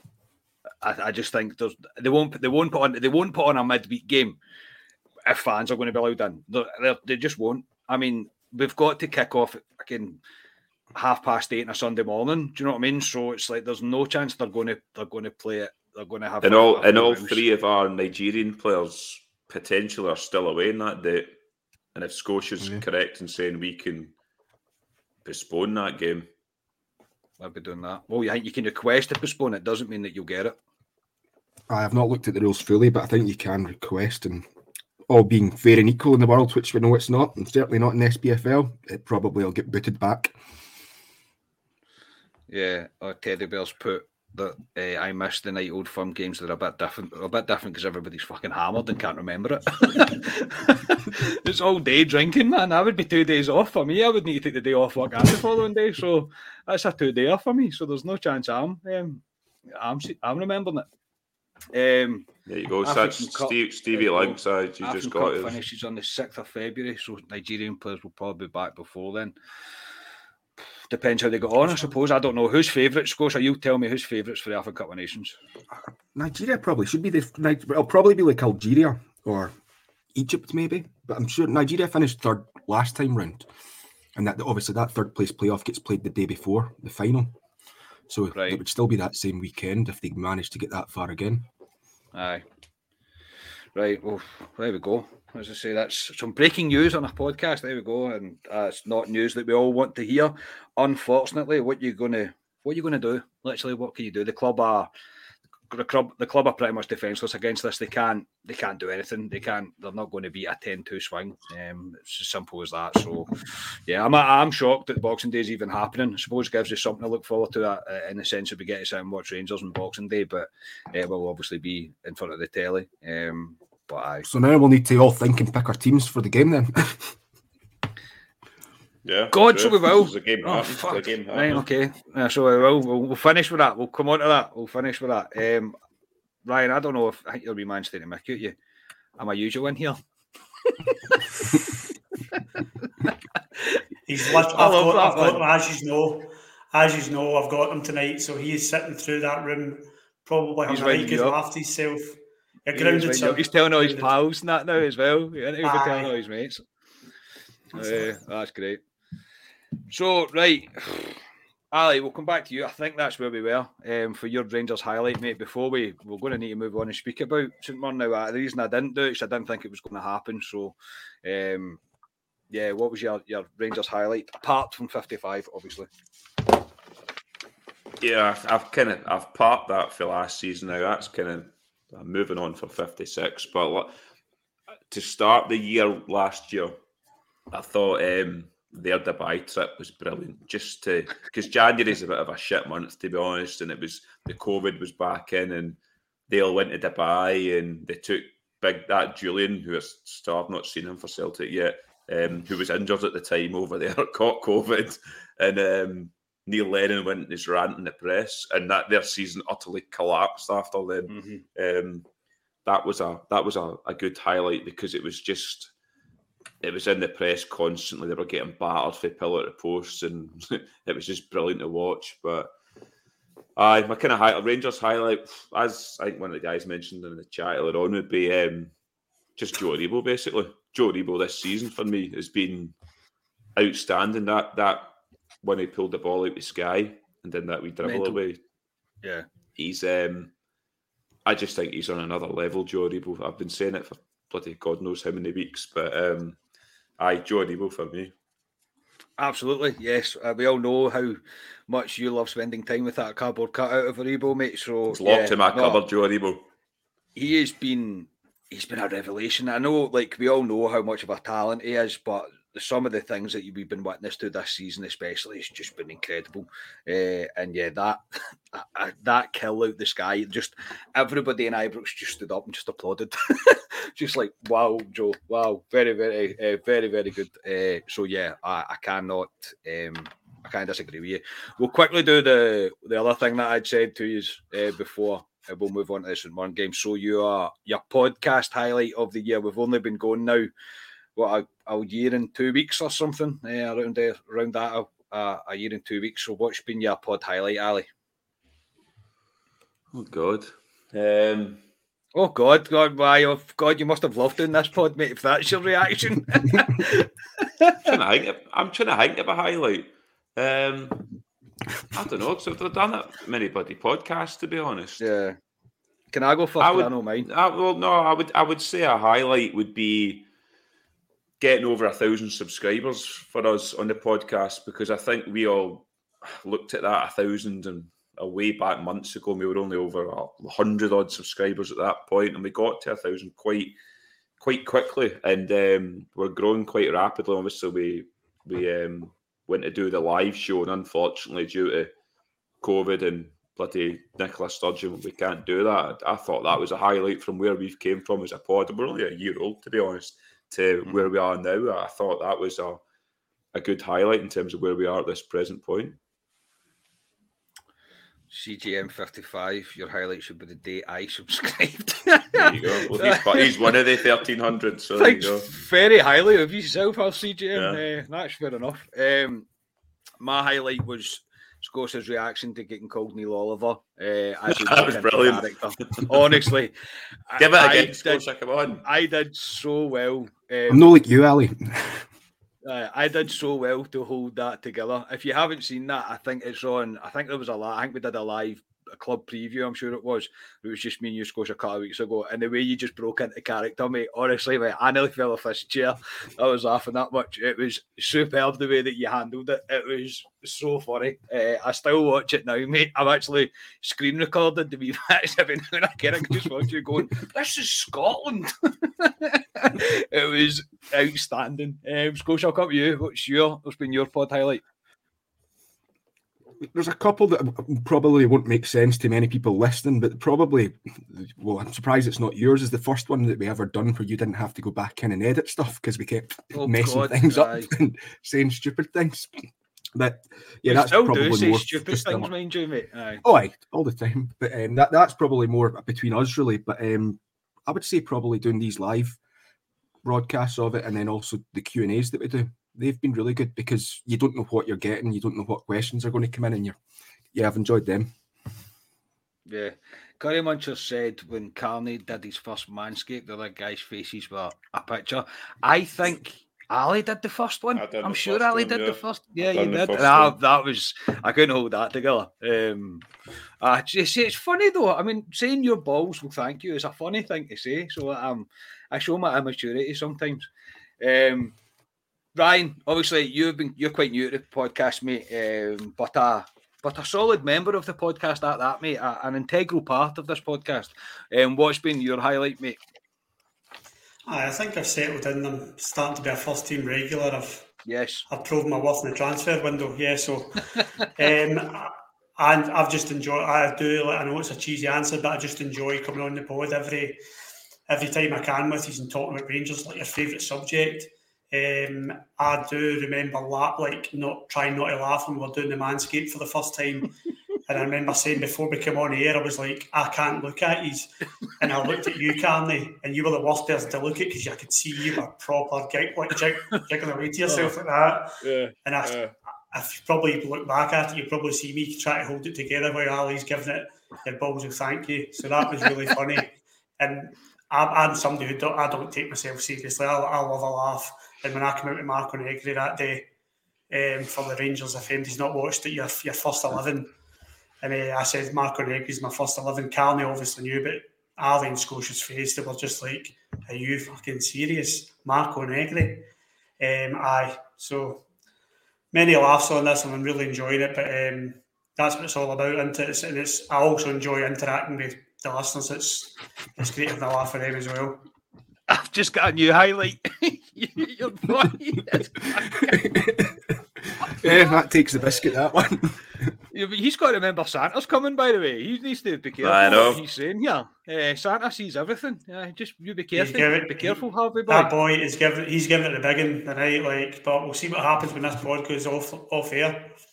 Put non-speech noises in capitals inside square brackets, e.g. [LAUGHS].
I, I just think there's they won't they won't put on they won't put on a midweek game if fans are going to be allowed in. They're, they're, they just won't. I mean, we've got to kick off at fucking half past eight on a Sunday morning. Do you know what I mean? So it's like there's no chance they're going to they're going to play it. They're going to have And all a and all full three of our Nigerian players potentially are still away in that date. And if Scotia's Yeah. correct in saying we can postpone that game, I'll be doing that. Well, you think you can request to postpone it? Doesn't mean that you'll get it. I have not looked at the rules fully, but I think you can request and all being fair and equal in the world, which we know it's not, and certainly not in SPFL. It probably will get booted back. Yeah, or Teddy Bears put that uh, I missed the night old firm games. that are a bit different. A bit different because everybody's fucking hammered and can't remember it. [LAUGHS] it's all day drinking, man. That would be two days off for me. I would need to take the day off work and the following day. So that's a two day off for me. So there's no chance I'm um, I'm I'm remembering it. Um, there you go. That's Cup, Steve, Stevie you go. You African just Cup got it. finishes on the sixth of February, so Nigerian players will probably be back before then. Depends how they get on, I suppose. I don't know who's favourites. Scotia, you tell me who's favourites for the African Cup of Nations. Nigeria probably should be the. It'll probably be like Algeria or Egypt, maybe. But I'm sure Nigeria finished third last time round, and that obviously that third place playoff gets played the day before the final. So Right. it would still be that same weekend if they manage to get that far again. Aye. Right, well, there we go. As I say, that's some breaking news on a podcast. There we go, and uh, it's not news that we all want to hear. Unfortunately, what you're gonna what you're gonna do? Literally, what can you do? The club are the club the club are pretty much defenseless against this. They can't they can't do anything. They can't. They're not going to beat a 10-2 swing. Um, it's as simple as that. So, yeah, I'm I'm shocked that Boxing Day is even happening. I suppose it gives us something to look forward to uh, in the sense that we get to sit and watch Rangers on Boxing Day, but it will obviously be in front of the telly. Um, but I So now we'll need to all think and pick our teams for the game then. [LAUGHS] Yeah. God, true. so we will. There's a game Oh, happening. fuck. There's a game Right, okay. Uh, so we will. We'll, we'll finish with that. We'll come on to that. We'll finish with that. Um, Ryan, I don't know if I think you'll be man stating Mickey at you. Am I usual in here? He's left. I I've got, that I've got one. as you know, as you know, I've got him tonight. So he is sitting through that room, probably He's having a winding good laugh to himself. You're grounded, when He's telling all his pals and that now as well. Yeah, he'll be telling all his mates. That's Uh, that's great. So, right. Ali, we'll come back to you. I think that's where we were um, for your Rangers highlight, mate. Before we we're going to need to move on and speak about St Mirren now. The reason I didn't do it is I didn't think it was going to happen. So, um, yeah, what was your, your Rangers highlight apart from 55, obviously? Yeah, I've, I've kind of I've parked that for last season now. That's kind of I'm moving on for 56. But to start the year last year, I thought um, their Dubai trip was brilliant. Just to because January is a bit of a shit month to be honest, and it was the COVID was back in, and they all went to Dubai and they took big that Jullien, who is still I've not seen him for Celtic yet, um, who was injured at the time over there, [LAUGHS] caught COVID, and um, Neil Lennon went in his rant in the press, and that their season utterly collapsed after then. Um, that was a that was a, a good highlight because it was just it was in the press constantly. They were getting battered for pillar to post, and [LAUGHS] it was just brilliant to watch. But aye, my kind of high, Rangers highlight, as I think one of the guys mentioned in the chat earlier on, would be um, just Joe Aribo. Basically, Joe Aribo this season for me has been outstanding. That that when he pulled the ball out the sky and then that we dribble Mental. away, Yeah. he's um I just think he's on another level, Joe Aribo. I've been saying it for bloody God knows how many weeks, but um aye, Joe Aribo for me. Absolutely, yes. Uh, we all know how much you love spending time with that cardboard cutout of Aribo, mate. So It's locked yeah, in my no, cupboard, Joe Aribo. he has been he's been a revelation. I know, like we all know how much of a talent he is, but some of the things that we've been witness to this season, especially, it's just been incredible. Uh, and yeah, that [LAUGHS] that kill out the sky, just everybody in Ibrox just stood up and just applauded, [LAUGHS] just like wow, Joe, wow, very, very, uh, very, very good. Uh, so yeah, I, I cannot. Um, I can't disagree with you. We'll quickly do the the other thing that I'd said to you uh, before we'll move on to this one game. So you are your podcast highlight of the year. We've only been going now, what a, a year and two weeks or something uh, around there, around that a, a year and two weeks. So what's been your pod highlight, Ali? Oh God. Um, oh God, God, why? Oh God, you must have loved doing this pod, mate. If that's your reaction, [LAUGHS] [LAUGHS] I'm, trying to think of, I'm trying to think of a highlight. Um, I don't know because I've done it many bloody podcasts to be honest. Yeah. Can I go first? I, would, I know mine. I, well, no, I would. I would say a highlight would be getting over a thousand subscribers for us on the podcast because I think we all looked at that a thousand and a way back months ago. We were only over a hundred odd subscribers at that point, and we got to a thousand quite quite quickly, and um, we're growing quite rapidly. Obviously, we we um, went to do the live show, and unfortunately, due to COVID and bloody Nicola Sturgeon, we can't do that. I thought that was a highlight from where we've came from as a pod. We're only a year old, to be honest, to mm-hmm. where we are now. I thought that was a a good highlight in terms of where we are at this present point. CGM 55, your highlight should be the day I [LAUGHS] subscribed. there you go. Well, he's, he's one of the 1300, so Thanks there you go. [LAUGHS] Very highly of yourself, CGM. Yeah. Uh, that's fair enough. Um, my highlight was Scotia's reaction to getting called Neil Oliver. Uh, [LAUGHS] that was brilliant. Honestly, [LAUGHS] give it again, Scotia. Come on. I did so well. Um, I'm not like you, Ali. Uh, [LAUGHS] I did so well to hold that together. If you haven't seen that, I think it's on. I think there was a live. I think we did a live a club preview. I'm sure it was. It was just me and you, Scotia, a couple of weeks ago, and the way you just broke into character, mate. Honestly, mate, I nearly fell off this chair. I was laughing that much. It was superb the way that you handled it. It was so funny. Uh, I still watch it now, mate. I've actually screen recorded the wee bits every now and again. I can just watch you going, "This is Scotland." [LAUGHS] it was outstanding. Um, Scotia, I'll come to you. What's your? What's been your pod highlight? There's a couple that probably won't make sense to many people listening, but probably, well, I'm surprised it's not yours. Is the first one that we ever done where you didn't have to go back in and edit stuff because we kept oh, messing God, things up and [LAUGHS] saying stupid things. But yeah, we that's probably do more stupid things, mind you, mate. Aye. Oh, aye, all the time. But um, that that's probably more between us, really. But um, I would say probably doing these live broadcasts of it, and then also the Q and A's that we do they've been really good because you don't know what you're getting, you don't know what questions are going to come in, and you're yeah, I've enjoyed them. Yeah. Curry Muncher said when Carney did his first manscape, the other guy's faces were a picture. I think Ali did the first one. I'm sure Ali one, did yeah. the first. Yeah, you did. That was I couldn't hold that together. Um, uh, it's, it's funny though. I mean, saying your balls will thank you is a funny thing to say. So um, I show my immaturity sometimes. Um, Ryan, obviously you've been you're quite new to the podcast, mate, um, but a but a solid member of the podcast at that, mate, a, an integral part of this podcast. Um, what's been your highlight, mate? I think I've settled in. I'm starting to be a first team regular. I've yes, I've proven my worth in the transfer window. Yeah, so [LAUGHS] um, and I've just enjoyed. I do. I know it's a cheesy answer, but I just enjoy coming on the pod every every time I can with you and talking about Rangers, like your favourite subject. Um, I do remember la- like not trying not to laugh when we were doing the manscape for the first time. and I remember saying before we came on air, I was like, I can't look at you. And I looked at you, Carney, and you were the worst person to look at because I could see you were proper gig, like jig, jiggling away to yourself oh, like that. Yeah, and I, yeah. if you probably look back at it, you probably see me try to hold it together while Ali's giving it your balls of thank you. So that was really funny. And I'm, I'm somebody who don't, I don't take myself seriously. I, I love a laugh. And when I came out with Marco Negri that day um, for the Rangers, if anybody's not watched it, your, your first 11. And uh, I said, Marco Negri's my first 11. Carney obviously knew, but Ali and Scotia's face, they were just like, Are you fucking serious? Marco Negri? Um, aye. So many laughs on this, and I'm really enjoying it. But um, that's what it's all about, and it's, and it's I also enjoy interacting with the listeners. It's it's great having a laugh for them as well. I've just got a new highlight. [LAUGHS] You're funny. [LAUGHS] yeah, that takes the biscuit. That one. [LAUGHS] Yeah, but he's got to remember Santa's coming. By the way, he needs to be careful. I know. What he's saying here. Uh, Santa sees everything. Yeah, just you be careful. giving- be careful, Harvey boy. That boy is giving he's giving it the big one tonight, like but we'll see what happens when this pod goes off off air.